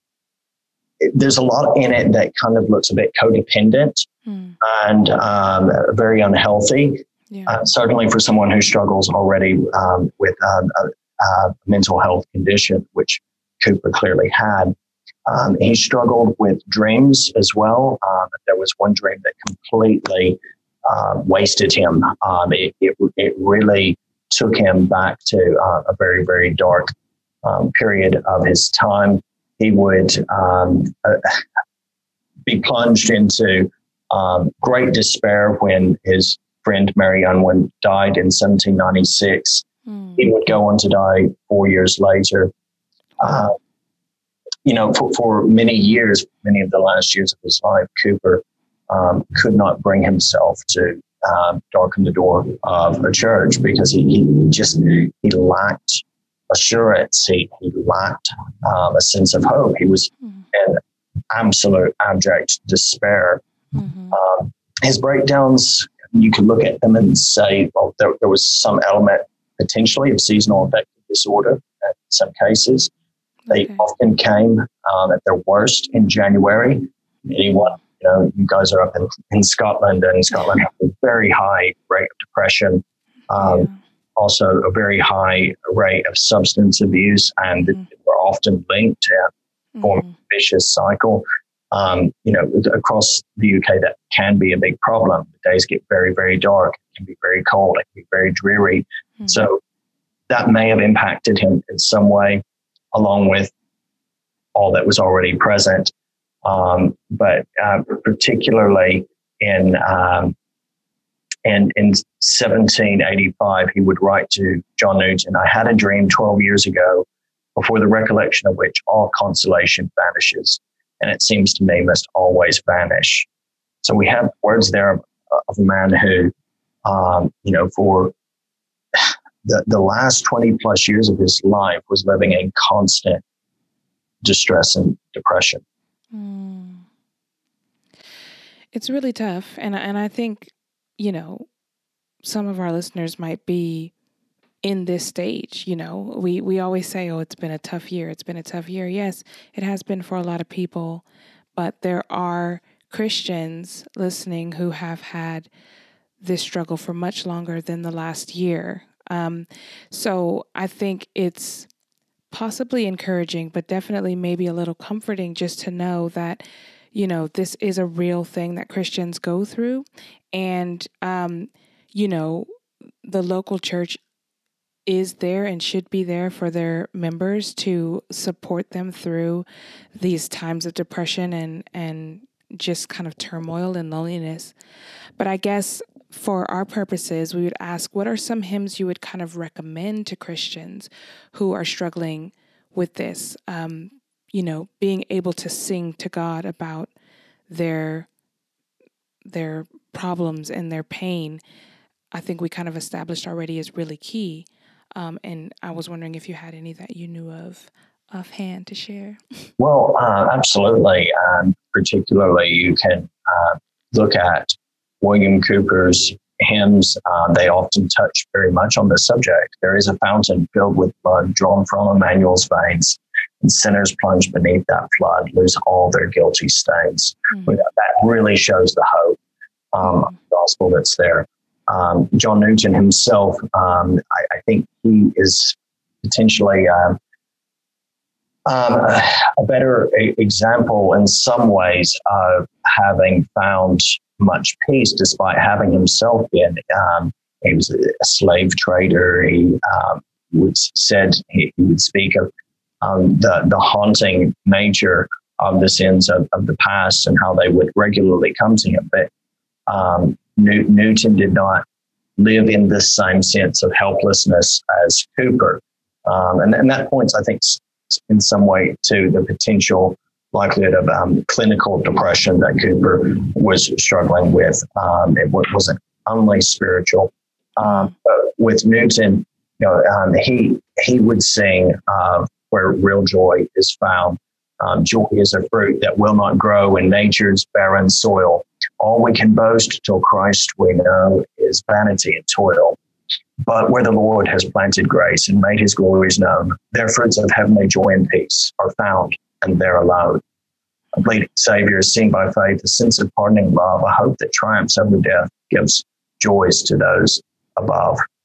there's a lot in it that kind of looks a bit codependent mm. and um, very unhealthy. Yeah. Uh, certainly for someone who struggles already um, with um, a, a, mental health condition, which Cowper clearly had. Um, he struggled with dreams as well. Um, there was one dream that completely uh, wasted him. Um, it, it, it, really took him back to uh, a very, very dark period of his time he would um, uh, be plunged into um, great despair when his friend Mary Unwin died in 1796. Mm. He would go on to die four years later. Uh, you know, for, for many years, many of the last years of his life, Cowper um, could not bring himself to um, darken the door of a church because he, he just he lacked assurance. He, he lacked um, a sense of hope. He was mm-hmm. in absolute abject despair. Mm-hmm. Um, his breakdowns, you could look at them and say, well, there, there was some element potentially of seasonal affective disorder in some cases. They okay. often came um, at their worst in January. Anyone, you know, you guys are up in, in Scotland, and Scotland has a very high rate of depression. Um, yeah also a very high rate of substance abuse, and mm. were often linked to a form mm. of vicious cycle. Um, you know, across the UK, that can be a big problem. The days get very, very dark. It can be very cold. It can be very dreary. Mm. So that may have impacted him in some way, along with all that was already present. Um, but uh, particularly in um, and in 1785, he would write to John Newton, I had a dream 12 years ago, before the recollection of which all consolation vanishes, and it seems to me must always vanish. So we have words there of, a man who, um, you know, for the, the last 20 plus years of his life was living in constant distress and depression. Mm. It's really tough. And, and I think you know, some of our listeners might be in this stage, you know. We we always say, "Oh, it's been a tough year. It's been a tough year." Yes, it has been for a lot of people, but there are Christians listening who have had this struggle for much longer than the last year. Um, so I think it's possibly encouraging, but definitely maybe a little comforting just to know that you know, this is a real thing that Christians go through. And, um, you know, the local church is there and should be there for their members to support them through these times of depression and, and just kind of turmoil and loneliness. But I guess for our purposes, we would ask what are some hymns you would kind of recommend to Christians who are struggling with this? Um, you know, being able to sing to God about their their problems and their pain, I think we kind of established already is really key. Um, and I was wondering if you had any that you knew of offhand to share. Well, uh, absolutely. Um, particularly, you can uh, look at William Cowper's hymns. Uh, they often touch very much on this subject. There is a fountain filled with blood drawn from Emmanuel's veins and sinners plunged beneath that flood lose all their guilty stains. Mm-hmm. That really shows the hope um, gospel that's there. Um, John Newton himself, um, I, I, think he is potentially uh, um, a better example in some ways of having found much peace despite having himself been. Um, he was a slave trader. He um, would said he, he would speak of um, the, the haunting nature of the sins of, of the past and how they would regularly come to him. But um, New- Newton did not live in this same sense of helplessness as Cowper. Um, and, and that points, I think, in some way to the potential likelihood of um, clinical depression that Cowper was struggling with. Um, it wasn't only spiritual. Um, with Newton, you know, um, he he would sing uh, where real joy is found. Um, joy is a fruit that will not grow in nature's barren soil. All we can boast till Christ we know is vanity and toil. But where the Lord has planted grace and made his glories known, their fruits of heavenly joy and peace are found, and there alone. A bleeding Savior is seen by faith, a sense of pardoning love, a hope that triumphs over death, gives joys to those above.